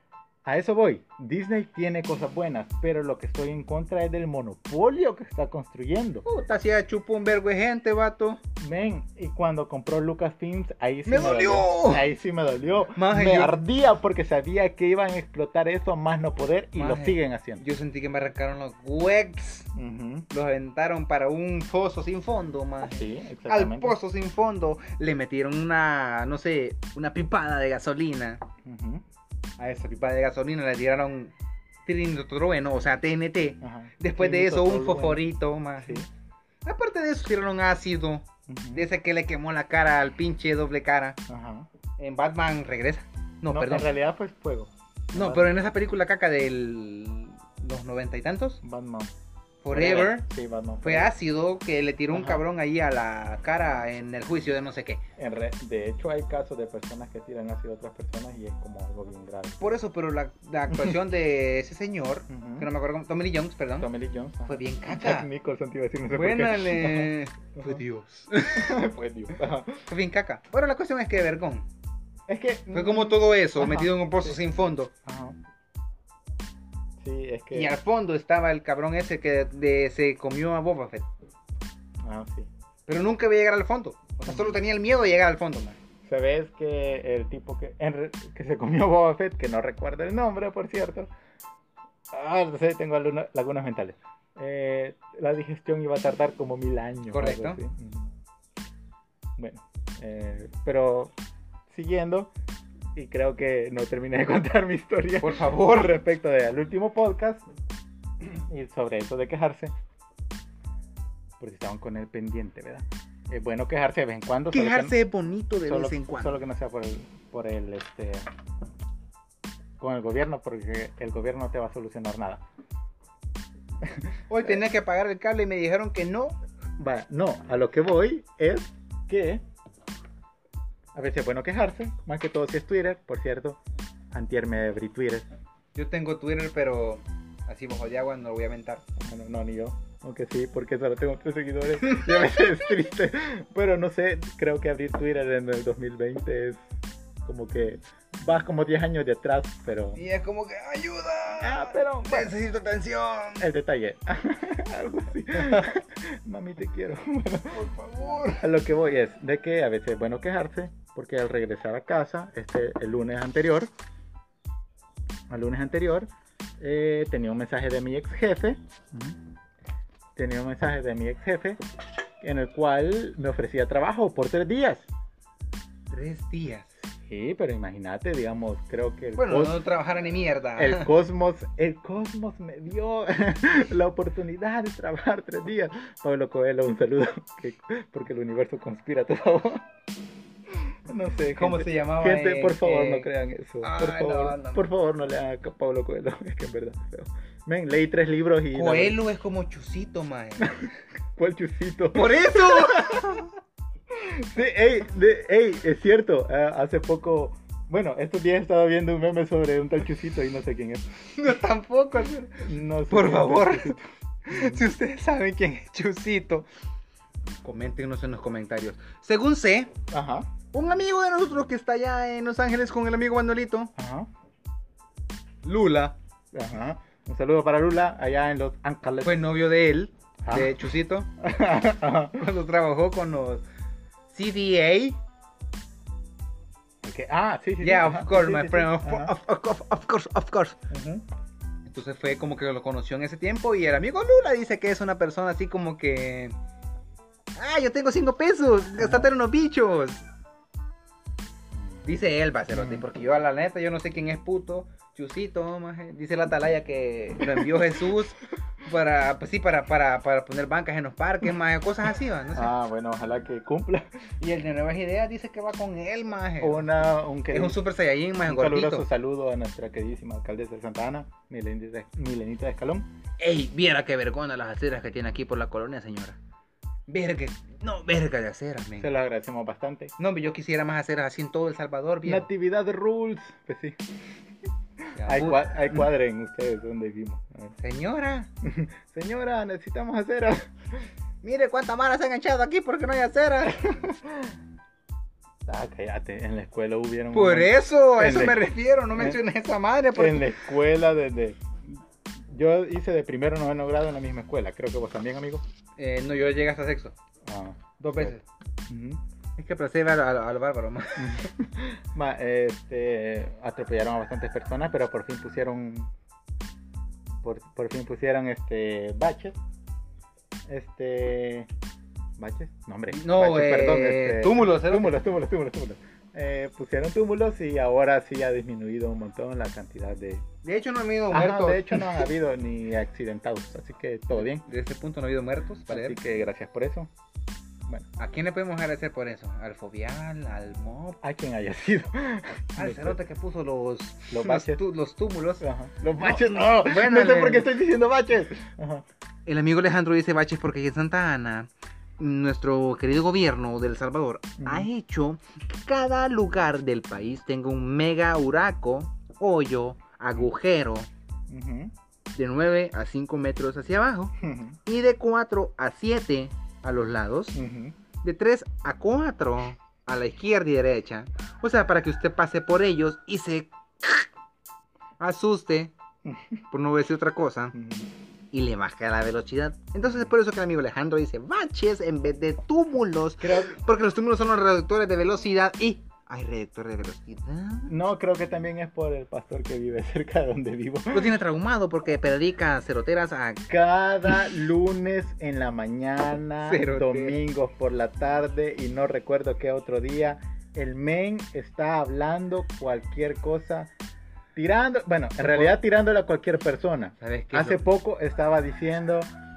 A eso voy. Disney tiene cosas buenas, pero lo que estoy en contra es del monopolio que está construyendo. Puta, hacía chupó un vergo de gente, vato. Men, y cuando compró Lucasfilms, ahí sí ¡Me me, dolió! dolió. Ahí sí me dolió. Maje, me yo- ardía porque sabía que iban a explotar eso a más no poder y Maje, lo siguen haciendo. eh, Yo sentí que me arrancaron los huecs. Ujú. Los aventaron para un foso sin fondo, más. eh, Sí, Al exactamente. pozo sin fondo le metieron una, no sé, una pipada de gasolina. Ujú, A esa pipada de gasolina le tiraron trinitrotolueno, o sea, TNT. ajá. Después Sí, de eso, todo un lo bueno. fosforito, más. Sí. Aparte de eso, tiraron ácido. Ujú, De ese que le quemó la cara al pinche doble cara. Ajá. En Batman regresa. No, No, perdón. En realidad fue fuego. No, pero en esa película caca del. los noventa y tantos. Batman. Forever. Sí, Batman. Fue Forever. ácido que le tiró un Ajá. cabrón ahí a la cara en el juicio de no sé qué. En re- de hecho, hay casos de personas que tiran ácido a otras personas y es como algo bien grave. Por eso, pero la, la actuación de ese señor, Ujú. que no me acuerdo, cómo- Tommy Lee Jones, perdón, Tommy Lee Jones. fue bien Jack caca. Nicholson te iba a decir, no sé por qué. Buenale. Ajá. Fue Dios. Fue Dios. Ajá. Fue bien caca. Bueno, la cuestión es que Vergón. Es que. Fue como todo eso, Mm. Ajá. metido en un pozo Sí. sin fondo. Ajá. Sí, es que. Y al fondo estaba el cabrón ese que de- se comió a Boba Fett. Ah, sí. Pero nunca iba a llegar al fondo. O sea, solo tenía el miedo de llegar al fondo, man. Se ve que el tipo que, en re- que se comió Boba Fett, que no recuerdo el nombre, por cierto. Ah, no sé, tengo alguna- lagunas mentales. Eh, la digestión iba a tardar como mil años. o algo Correcto. así. Ujú. Bueno, eh, pero siguiendo, y creo que no terminé de contar mi historia. Por favor. Respecto de- al último podcast y sobre eso de quejarse. Porque estaban con el pendiente, ¿verdad? Es bueno quejarse de vez en cuando. solo que- Quejarse es bonito de solo, vez en cuando. solo que no sea por el, por el este con el gobierno, porque el gobierno no te va a solucionar nada. Hoy tenía que pagar el cable y me dijeron que no. Va, no, a lo que voy es que a veces es bueno quejarse, más que todo si es Twitter, por cierto. Antier me abrí Twitter. Yo tengo Twitter, pero así bajo de agua no lo voy a aventar. Bueno, no, ni yo. Aunque sí, porque solo tengo tres seguidores. Y a veces es triste. Pero no sé, creo que abrir Twitter en el 2020 es como que vas como 10 años de atrás, pero... Y es como que, ¡ayuda! Ah, pero... bueno, Necesito atención, el detalle. Algo así. Mami, te quiero. Bueno, por favor. a lo que voy es de que a veces es bueno quejarse, porque al regresar a casa, este, el lunes anterior, al lunes anterior, eh, tenía un mensaje de mi ex jefe. Tenía un mensaje de mi ex jefe en el cual me ofrecía trabajo por tres días. Tres días. Sí, pero imagínate, digamos, creo que el Bueno, cos- no trabajara ni mierda. el cosmos, el cosmos me dio la oportunidad de trabajar tres días. Pablo Coelho, un saludo, que- porque el universo conspira a tu favor. No sé, ¿Cómo gente, se llamaba? gente, eh, por favor, que- no crean eso. Ay, por no, favor, no. por favor, no lean a Pablo Coelho, es que en verdad es feo. Men, leí tres libros y... Coelho es como chucito, man. ¿Cuál chusito? ¡Por eso! Sí, ey, de- ey, es cierto, ah, hace poco... Bueno, estos días estaba viendo un meme sobre un tal chusito y no sé quién es. no, tampoco. No sé Por quién es favor. Chusito. Si ustedes saben quién es Chusito, coméntenos en los comentarios. Según sé, Ajá, un amigo de nosotros que está allá en Los Ángeles con el amigo Manuelito, ajá. Lula, Ajá. Un saludo para Lula, allá en Los Ángeles. fue novio de él, Ah. de Chusito, Ajá. cuando trabajó con los CDA. Ok, Ah, sí, sí. sí, Yeah, ajá. of course, Sí, my sí, friend. sí. Of, Ajá. of- of- of course, of course. Ujú. Entonces fue como que lo conoció en ese tiempo y el amigo Lula dice que es una persona así como que... Ah, yo tengo cinco pesos, gastate en unos bichos. Dice él, va Mm. porque yo a la neta, yo no sé quién es puto. Chusito, maje. dice la atalaya que lo envió Jesús para, pues sí, para, para, para poner bancas en los parques, maje, cosas así, va, no sé. Ah, bueno, ojalá que cumpla. Y el de Nuevas Ideas dice que va con él, maje. Una, un, es un super saiyajin, maje, Oh, un caluroso gordito. saludo a nuestra queridísima alcaldesa de Santa Ana, Milenita, Milenita de Escalón. Ey, viera qué vergona las aceras que tiene aquí por la colonia, señora. Verga, no, verga de aceras, men. Se lo agradecemos bastante. No, hombre, yo quisiera más aceras así en todo El Salvador, bien. Natividad Rules. Pues sí. Hay, cua- hay cuadren ustedes donde vimos. A ver. Señora, Señora, necesitamos acera. mire cuánta mara se ha enganchado aquí porque no hay aceras. Ah, cállate. En la escuela hubieron. Por un- eso, a En eso la- me refiero, no en- menciones esa madre. Porque... en la escuela desde yo hice de primero a noveno grado en la misma escuela creo que vos también amigo Eh, no, yo llegué hasta sexo, Ah, dos veces. ujú. Es que aplacé al, al, al bárbaro, ma. Ma, este atropellaron a bastantes personas pero por fin pusieron por, por fin pusieron este baches este baches no hombre No, baches, eh, perdón este, túmulos, ¿eh? túmulos túmulos túmulos túmulos Eh, pusieron túmulos y ahora sí ha disminuido un montón la cantidad de De hecho, no ha habido Ajá, muertos. de hecho no ha habido ni accidentados así que todo bien De este punto no ha habido muertos, para Así él. que gracias por eso. Bueno, ¿A quién le podemos agradecer por eso? ¿Al fobial, al mob, a quien haya sido. al cerote que puso los, Los baches. tú- los túmulos? Ajá. Los baches no. Bueno, no sé le- por qué estoy diciendo baches. Ajá. El amigo Alejandro dice baches porque aquí en Santa Ana, nuestro querido gobierno de El Salvador Ujú. ha hecho que cada lugar del país tenga un mega huraco, hoyo, agujero Ujú. de 9 a 5 metros hacia abajo Ujú. y de 4 a 7 a los lados, Ujú. de 3 a 4 a la izquierda y derecha. O sea, para que usted pase por ellos y se asuste, por no decir otra cosa Ujú. y le baja la velocidad. Entonces es por eso que el amigo Alejandro dice baches en vez de túmulos, Creo, porque los túmulos son los reductores de velocidad y hay reductor de velocidad. no, creo que también es por el pastor que vive cerca de donde vivo. Lo tiene traumado porque predica ceroteras a Cada lunes en la mañana, Cero domingos por la tarde y no recuerdo qué otro día, el men está hablando cualquier cosa, tirando, bueno, en realidad tirándole a cualquier persona. ¿Sabes qué? Hace Lo- poco estaba diciendo